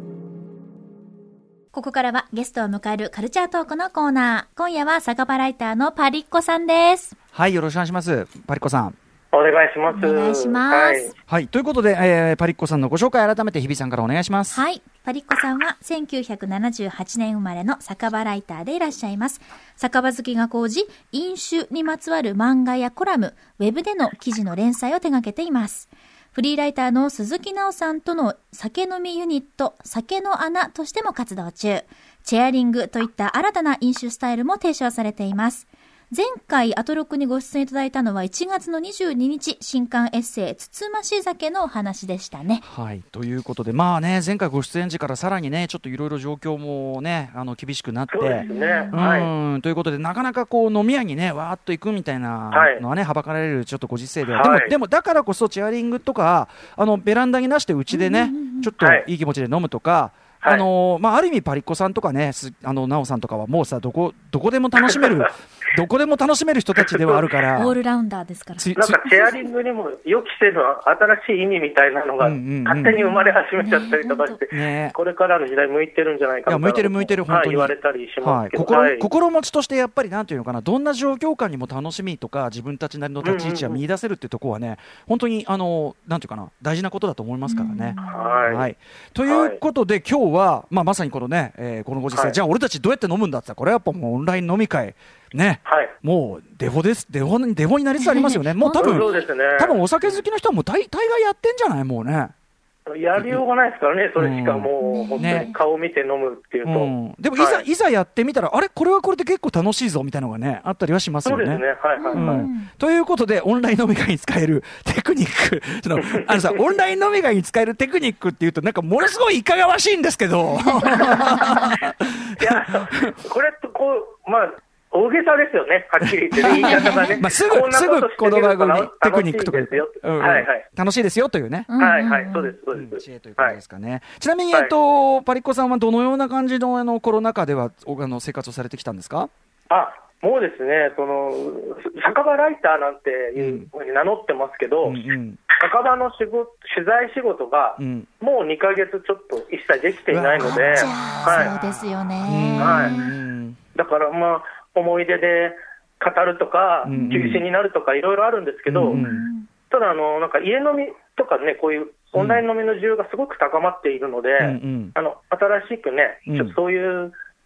ここからはゲストを迎えるカルチャートークのコーナー。今夜は酒場ライターのパリッコさんです。はい、よろしくお願いします。パリッコさん。お願いします。お願いしますはいはい、ということで、えーパリッコさんのご紹介改めて日比さんからお願いします。はい。パリッコさんは1978年生まれの酒場ライターでいらっしゃいます。酒場好きが講じ、飲酒にまつわる漫画やコラム、ウェブでの記事の連載を手掛けています。フリーライターの鈴木奈緒さんとの酒飲みユニット、酒の穴としても活動中。チェアリングといった新たな飲酒スタイルも提唱されています。前回アトロックにご出演いただいたのは1月の22日、新刊エッセイ、つつまし酒のお話でしたね。はい、ということで、まあね、前回ご出演時からさらにね、ちょっといろいろ状況もね、あの厳しくなって。そうですね。うはい。ーんということで、なかなかこう飲み屋にね、わーっと行くみたいなのはね、はばかられるちょっとご時世では、はいでも、でもだからこそ、チェアリングとか、あのベランダに出して、うちでね、ちょっとはいいい気持ちで飲むとか、はいあのーまあ、ある意味、パリッコさんとかね、すあの奈緒さんとかは、もうさどこ、どこでも楽しめ る、どこでも楽しめる人たちではあるから、オールラウンダーですから。ついなんついかチェアリングにも予期せぬ新しい意味みたいなのがうんうんうん勝手に生まれ始めちゃったりとかして、ねこれからの時代向いてるんじゃないかいやみた向いてる向いてる、本当に。はい、言われたりしまはすいけど、心はい心持ちとしてやっぱりなんていうのかな、どんな状況下にも楽しみとか、自分たちなりの立ち位置はうんうんうん見出せるってとこはね、本当にあのなんていうかな、大事なことだと思いますからね。はいはい、ということで、今日は、まあ、まさにこのね、えーこのご時世、はいじゃあ、俺たちどうやって飲むんだってさこれはやっぱもうオンライン飲み会、ね、はいもうデフォです、デフォデフォになりつつありますよね、もう多そう分ですね。多分お酒好きの人はもう大大概やってんじゃない、もうね。やりようがないですからね、それしかもう、うん本ね当に顔見て飲むっていうと。うん、でもいざ、はいい、ざやってみたら、あれ、これはこれで結構楽しいぞみたいなのがね、あったりはしますそようですね。はいはいはい。うんということで、オンライン飲み会に使えるテクニック、 そのあのさ、オンライン飲み会に使えるテクニックっていうと、なんかものすごいいかがわしいんですけど、いや、これってこう、まあ、大げさですよね。はっきり言ってる言い方がね 。まあ、すぐこん、なすとぐしてこのみる番と組、テクニックとか楽しいですうよんうんはいはい。楽しいですよというね。はいはい、そうです、そううんです。知恵ということはですかね、ちなみに、はいえっと、パリッコさんはどのような感じのあのコロナ禍ではおあの生活をされてきたんですかあ、もうですね、その、酒場ライターなんていうふうに名乗ってますけど、うんうん酒場の仕事、取材仕事が、うんもう2ヶ月ちょっと一切できていないので、じゃあ、はそうですようんね。はいうんい。だからまあ、思い出で語るとか、うんうん中止になるとかいろいろあるんですけど、うんただあの、なんか家飲みとかね、こういうオンライン飲みの需要がすごく高まっているので、うんあの新しくね、うんちょっとそういう、